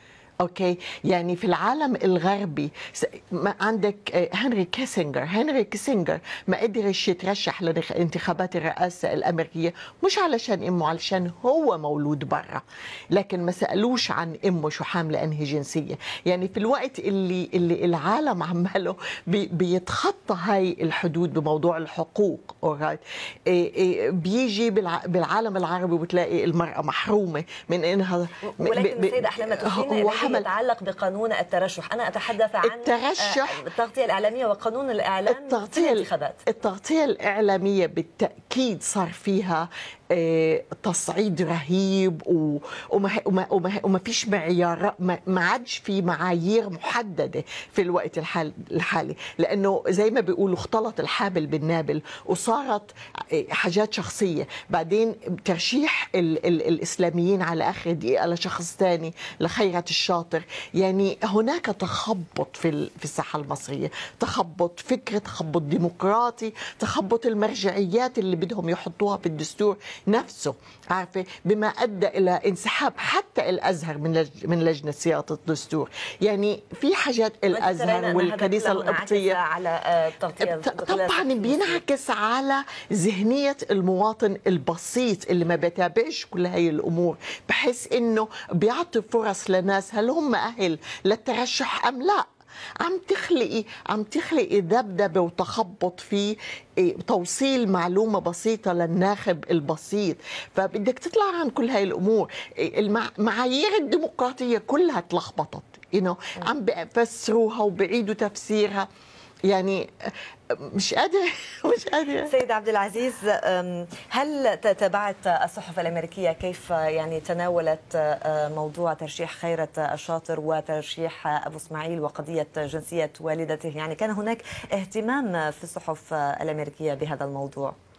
أوكي؟ يعني في العالم الغربي عندك آه، هنري كيسنجر هنري كيسنجر ما قدرش يترشح لانتخابات الرئاسة الأمريكية مش علشان إمه علشان هو مولود برا. لكن ما سألوش عن إمه شو حاملة أنهي جنسية. يعني في الوقت اللي اللي العالم عماله بي بيتخطى هاي الحدود بموضوع الحقوق اورايت بيجي بالع- بالعالم العربي وبتلاقي المرأة محرومة من إنها ولكن ب- ب- حمل يتعلق بقانون الترشح. أنا أتحدث عن الترشح- آه، التغطية الإعلامية وقانون الإعلام في التغطية الانتخابات. التغطية الإعلامية بالتأكيد صار فيها تصعيد رهيب وما وما وما فيش معيار ما عادش في معايير محددة في الوقت الحال الحالي. لأنه زي ما بيقولوا اختلط الحابل بالنابل وصارت آه، حاجات شخصية. بعدين ترشيح ال ال الإسلاميين على آخر دقيقة لشخص ثاني لخيرة الشاطر. يعني هناك تخبط في في الساحة المصرية. تخبط فكرة تخبط ديمقراطي تخبط المرجعيات اللي بدهم يحطوها في الدستور. نفسه عارفة؟ بما أدى إلى انسحاب حتى الأزهر من لج من لجنة صياغة الدستور. يعني في حاجات كله انعكس القبطية على آه، طبعا بينعكس على ذهنية المواطن البسيط اللي ما بيتابعش كل هاي الأمور. بحيث إنه بيعطي فرص لناس هل هم أهل للترشح أم لا؟ عم تخلقي عم تخلقي ذبذبه وتخبط في إيه، توصيل معلومة بسيطة للناخب البسيط. فبدك تطلع عن كل هاي الأمور. إيه، المع- المعايير الديمقراطية كلها تلخبطت. You know. عم بفسروها وبعيدوا تفسيرها. يعني مش قادره مش قادره سيد عبد العزيز هل تابعت الصحف الأمريكية كيف يعني تناولت موضوع ترشيح خيرة الشاطر وترشيح أبو إسماعيل وقضية جنسية والدته؟ يعني كان هناك اهتمام في الصحف الأمريكية بهذا الموضوع.